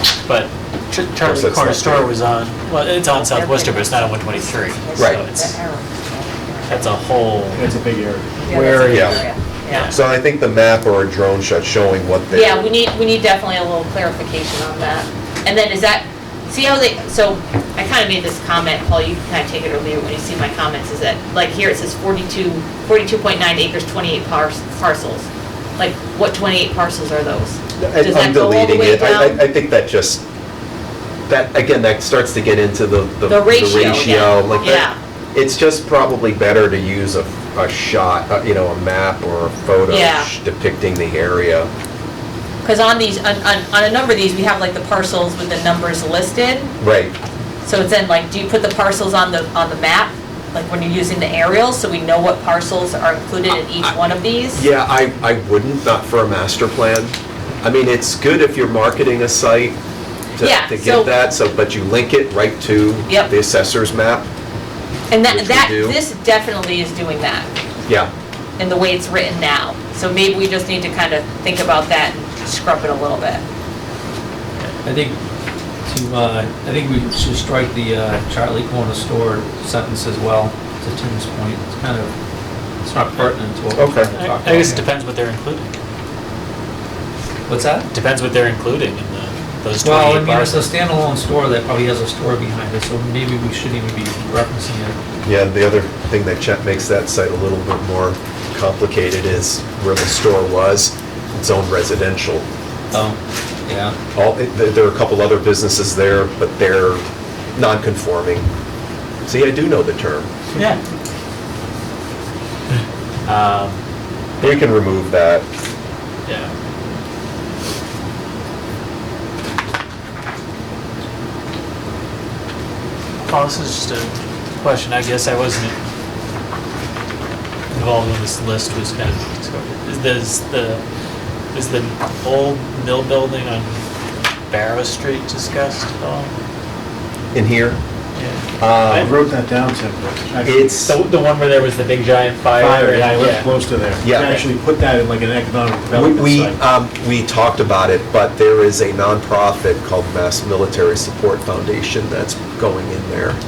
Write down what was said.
But Ch- course, Chartley that's Corner not Store there. was on, well, it's on South Everything Worcester, but it's not on else. 123. Right. So it's, That arrow. that's a whole, That's a big area. Yeah, Where that's a good is- Yeah. area. Yeah, So I think the map or a drone shot showing what they're. yeah, we need, we need definitely a little clarification on that. And then is that, see how they, so I kind of made this comment, Paul, you can kind of take it or leave it when you see my comments, is that, like here it says 42, 42.9 acres, 28 pars- parcels. Like, what 28 parcels are those? I- Does that I'm go all the deleting way it. I, down? I- I think that just, that, again, that starts to get into the, the. The ratio, yeah. ratio, like that- Yeah. It's just probably better to use a, a shot, uh, you know, a map or a photo Yeah. sh- depicting the area. Because on these, on, on on a number of these, we have like the parcels with the numbers listed. Right, So it's then like, do you put the parcels on the, on the map? Like when you're using the aerials, so we know what parcels are included in each one of these? yeah, I, I wouldn't, not for a master plan. I mean, it's good if you're marketing a site to, Yeah, to so- get that, so, but you link it right to Yep. the assessor's map. And that, Which we that, do. this definitely is doing that Yeah, in the way it's written now. So maybe we just need to kind of think about that and scrub it a little bit. I think to, uh, I think we should strike the uh, Charlie Corner store sentence as well, to Tim's point. It's kind of, it's not pertinent to what we're Okay. trying to I talk about. I guess it here. depends what they're including. What's that? Depends what they're including in the, those Well, I 28 mean, it's a parcels. standalone store that probably has a store behind it, so maybe we shouldn't even be referencing it. Yeah, the other thing that cha- makes that site a little bit more complicated is where the store was, it's owned residential. Oh, yeah. All, th- there are a couple other businesses there, but they're non-conforming. See, I do know the term. Yeah. Um, We can remove that. Yeah. Paul, this is just a question, I guess I wasn't involved when this list was kind of discovered. Is does the, is the old mill building on Barrow Street discussed at all? In here, Yeah. I um, wrote that down, Tim. Actually, it's, So the one where there was the big giant fire Fire, and I, yeah, we're yeah. close to there. Yeah. We Actually put that in like an economic we, development we, site. um, we talked about it, but there is a nonprofit called Mass Military Support Foundation that's going in there.